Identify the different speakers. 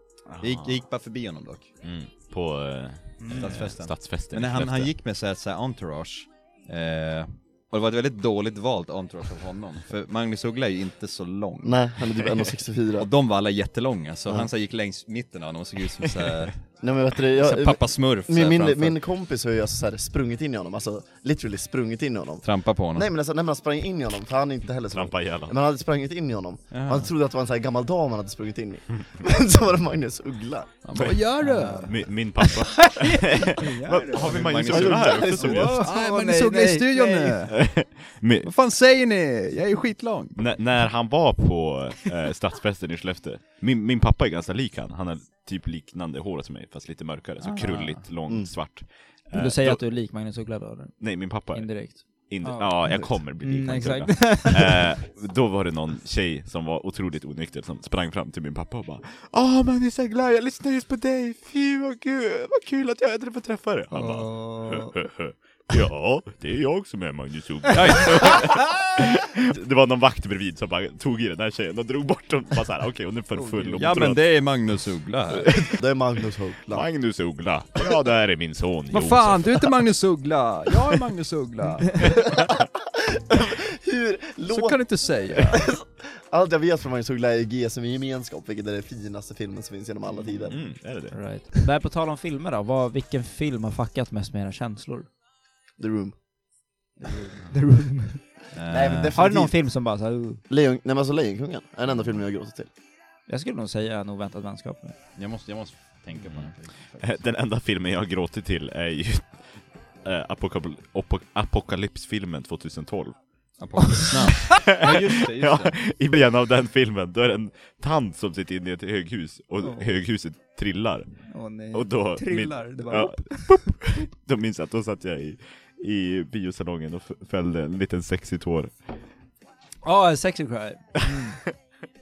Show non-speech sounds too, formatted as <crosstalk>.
Speaker 1: Jag gick,
Speaker 2: Ah.
Speaker 1: jag gick bara förbi honom dock.
Speaker 2: Mm, på eh,
Speaker 1: Mm. Stadsfesten.
Speaker 2: stadsfesten. i
Speaker 1: Men han, han
Speaker 2: Skellefteå.
Speaker 1: gick med så här, så här entourage. Eh, och det var ett väldigt dåligt valt entourage av honom. För Magnus Uggla är ju inte så lång.
Speaker 3: Nej, han är typ
Speaker 1: Och
Speaker 3: 1,64.
Speaker 1: de var alla jättelånga, så
Speaker 3: Ja.
Speaker 1: han så här, gick längs mitten av dem och såg ut som så här,
Speaker 3: Nej men vet du,
Speaker 1: så här,
Speaker 3: jag,
Speaker 1: pappa smurf så här,
Speaker 3: min, min,
Speaker 1: framför.
Speaker 3: min kompis har ju alltså så här sprungit in i honom, alltså literally sprungit in i honom.
Speaker 1: Trampa på honom.
Speaker 3: Nej men alltså, nej, men han sprang in i honom, för han är inte heller så lång.
Speaker 2: Trampa ihjäl honom.
Speaker 3: Men han hade sprungit in i honom.
Speaker 1: Jaha.
Speaker 3: Han trodde att det var en sån här gammal dam han hade sprungit in i. <laughs> Men så var det Magnus Uggla.
Speaker 1: Han bara, "Ah, Vad gör du?
Speaker 2: Min, min <laughs> pappa. <laughs> Vad- Har vi Magnus Uggla här också som gäst?
Speaker 1: Ah, Nej,
Speaker 4: Åh,
Speaker 1: Magnus
Speaker 4: nej,
Speaker 1: Uggla i
Speaker 4: nej,
Speaker 1: studion
Speaker 4: nej.
Speaker 1: nu!
Speaker 2: Med-
Speaker 1: Vad fan säger ni? Jag är skitlång!
Speaker 2: När, när han var på eh, stadsfesten i Skellefteå, min, min pappa är ganska lik han, han har typ liknande hår som mig fast lite mörkare, så
Speaker 4: Ah.
Speaker 2: krulligt, långt,
Speaker 3: Mm.
Speaker 2: svart.
Speaker 4: Vill
Speaker 2: Eh,
Speaker 4: du säga
Speaker 2: då-
Speaker 4: att du är lik Magnus Uggla då? eller?
Speaker 2: Nej, min pappa. är
Speaker 4: Indirekt.
Speaker 2: Indi-
Speaker 4: Ah.
Speaker 2: ja, jag kommer bli lik
Speaker 4: Mm,
Speaker 2: Magnus Uggla.
Speaker 4: exakt.
Speaker 2: Eh, då var det någon tjej som var otroligt onykter som sprang fram till min pappa och bara "Ah, Åh Magnus Uggla, jag lyssnar just på dig, fy vad kul, vad kul att jag äntligen får träffa dig! Han bara Ja, det är jag som är Magnus Uggla. <laughs> det var någon vakt bredvid som bara tog i den här tjejen och drog bort den. Bara såhär, okej hon är för full och
Speaker 1: Ja men
Speaker 2: trött.
Speaker 1: det är Magnus Uggla här.
Speaker 3: Det är Magnus Uggla.
Speaker 2: Magnus Uggla. Ja, det här är min son
Speaker 1: Vad fan, du är inte Magnus Uggla! Jag är Magnus <laughs> Uggla!
Speaker 3: <laughs> Hur
Speaker 1: Så kan
Speaker 3: låter...
Speaker 1: du inte säga.
Speaker 3: Allt jag vet från Magnus Uggla är GSM i gemenskap, vilket är den finaste filmen som finns genom alla tider.
Speaker 2: Mm, är det det?
Speaker 4: Right. Där på tal om filmer då, vad, vilken film har fuckat mest med era känslor?
Speaker 3: The Room.
Speaker 4: The Room.
Speaker 3: Nej,
Speaker 1: Eh,
Speaker 3: men
Speaker 4: Har du någon
Speaker 3: definitivt.
Speaker 4: film som bara såhär, uh,
Speaker 3: Lejon... Nej men alltså Lejonkungen, är den enda filmen jag har gråtit till.
Speaker 4: jag skulle nog säga en oväntad vänskap. Med.
Speaker 1: Jag måste, jag måste tänka på Eh, den.
Speaker 2: <laughs> Den enda filmen jag har gråtit till är ju eh, Apokab- Apo- Apokalypsfilmen 2012.
Speaker 1: Apocalypse <laughs> Now. <laughs> Ja just det,
Speaker 2: Ja,
Speaker 1: just det.
Speaker 2: I början av den filmen, då är det en tant som sitter inne i ett höghus och
Speaker 4: Oh.
Speaker 2: höghuset trillar.
Speaker 4: Åh nej.
Speaker 2: Och då,
Speaker 4: Trillar, det bara
Speaker 2: ja, <laughs> Då minns jag att då satt jag i, i biosalongen och f- fällde en liten sexig tår.
Speaker 4: Ja, en sexy cry. Mm.